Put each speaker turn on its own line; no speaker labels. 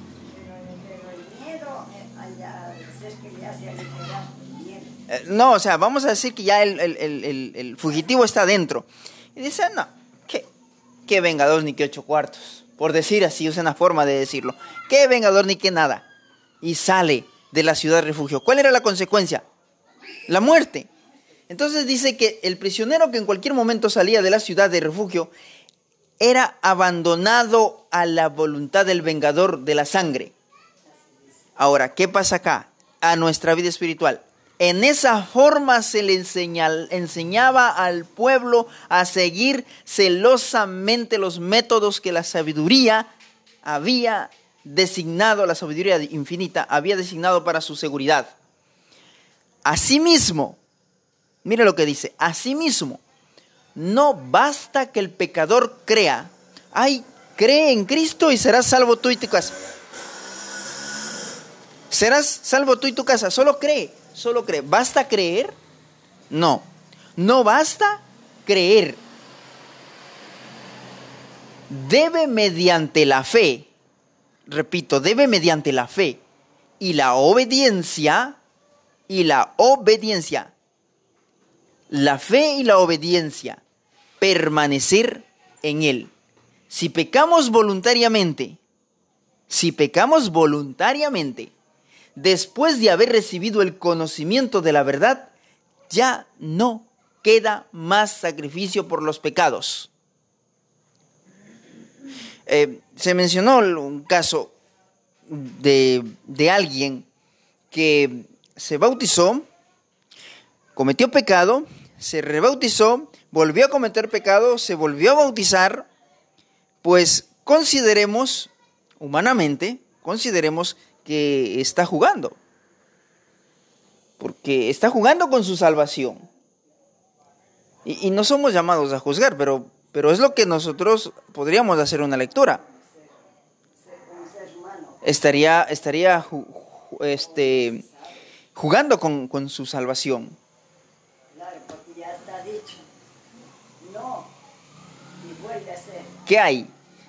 Eh, no, o sea, vamos a decir que ya el, fugitivo está dentro. Y dice, no, ¿qué, qué vengador ni que ocho cuartos. Por decir así, usa una forma de decirlo. ¿Qué vengador ni que nada? Y sale de la ciudad de refugio. ¿Cuál era la consecuencia? La muerte. Entonces dice que el prisionero que en cualquier momento salía de la ciudad de refugio era abandonado a la voluntad del vengador de la sangre. Ahora, ¿qué pasa acá? A nuestra vida espiritual. En esa forma se le enseñaba al pueblo a seguir celosamente los métodos que la sabiduría había designado, la sabiduría infinita había designado para su seguridad. Asimismo, mire lo que dice, asimismo, no basta que el pecador crea, ay, cree en Cristo y serás salvo tú y tu casa. Serás salvo tú y tu casa, solo cree solo cree. ¿Basta creer? No. No basta creer. Debe mediante la fe, repito, debe mediante la fe y la obediencia, y la obediencia, la fe y la obediencia, permanecer en él. Si pecamos voluntariamente, si pecamos voluntariamente, después de haber recibido el conocimiento de la verdad, ya no queda más sacrificio por los pecados. Eh, se mencionó un caso de, de alguien que se bautizó, cometió pecado, se rebautizó, volvió a cometer pecado, se volvió a bautizar, pues consideremos, humanamente, consideremos que está jugando. Porque está jugando con su salvación. Y, no somos llamados a juzgar, pero, pero es lo que nosotros podríamos hacer una lectura. Estaría, estaría este, jugando con, con su salvación.
Claro, porque ya está dicho. No. Y vuelve a ser.
¿Qué hay?